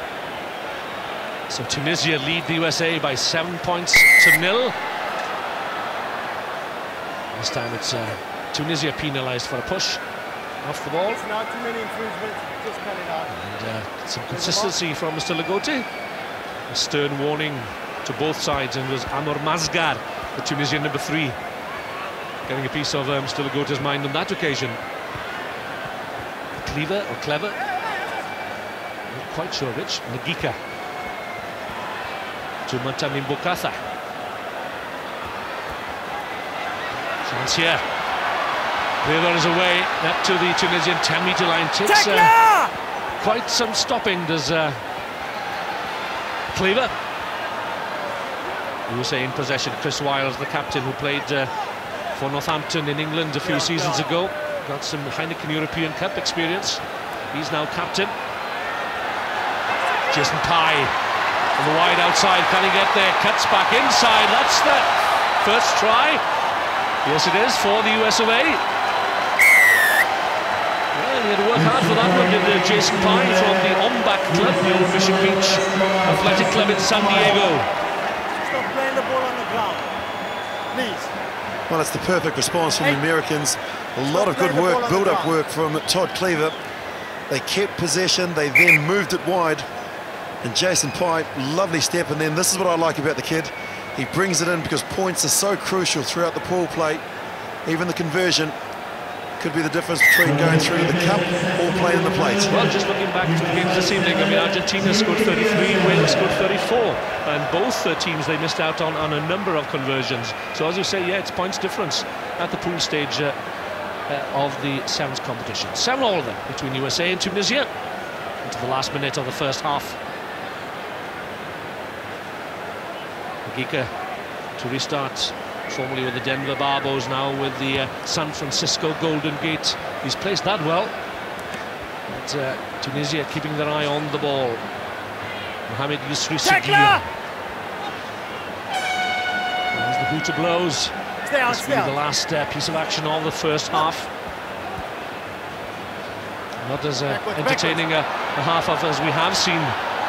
So Tunisia lead the USA by seven points to nil. This time it's uh, Tunisia penalised for a push off the ball. Not too many infringements, just cut it out. And uh, some consistency from Mr. Lagote. A stern warning to both sides, and it was Amor Mazgar, the Tunisian number three, getting a piece of um, Mr. Lagote's mind on that occasion. Cleaver or clever? Not quite sure which. Nagika to Mantamin Bokatha. Chance here. Cleaver is away up to the Tunisian 10 metre line. Takes uh, quite some stopping, does uh, Cleaver. USA in possession. Chris Wyles, the captain who played uh, for Northampton in England a few seasons ago. Got some Heineken European Cup experience. He's now captain. Jason Pye on the wide outside. Can he get there? Cuts back inside. That's the first try. Yes, it is for the US of A. Well, he had to work hard for that one, did uh, Jason Pye from the OMBAC Club, the old Mission Beach Athletic Club in San Diego. Stop playing the ball on the ground, please. Well, it's the perfect response from the Americans. A lot of good work, build-up work from Todd Cleaver. They kept possession, they then moved it wide. And Jason Pye, lovely step. And then this is what I like about the kid. He brings it in because points are so crucial throughout the pool play. Even the conversion, could be the difference between going through the cup or playing in the plate. Well, just looking back to the games this evening, I mean, Argentina scored 33, Wales scored 34, and both uh, teams, they missed out on, on a number of conversions. So as you say, yeah, it's points difference at the pool stage uh, uh, of the sevens competition. Seven all of them between USA and Tunisia into the last minute of the first half. Gika to restart formerly with the Denver Barbos, now with the uh, San Francisco Golden Gate. He's placed that well. But, uh, Tunisia keeping their eye on the ball. Mohamed Yusri Seguir. There's the boot of blows. Stay on, this will be the last uh, piece of action of the first half. Not as uh, entertaining a, a half of as we have seen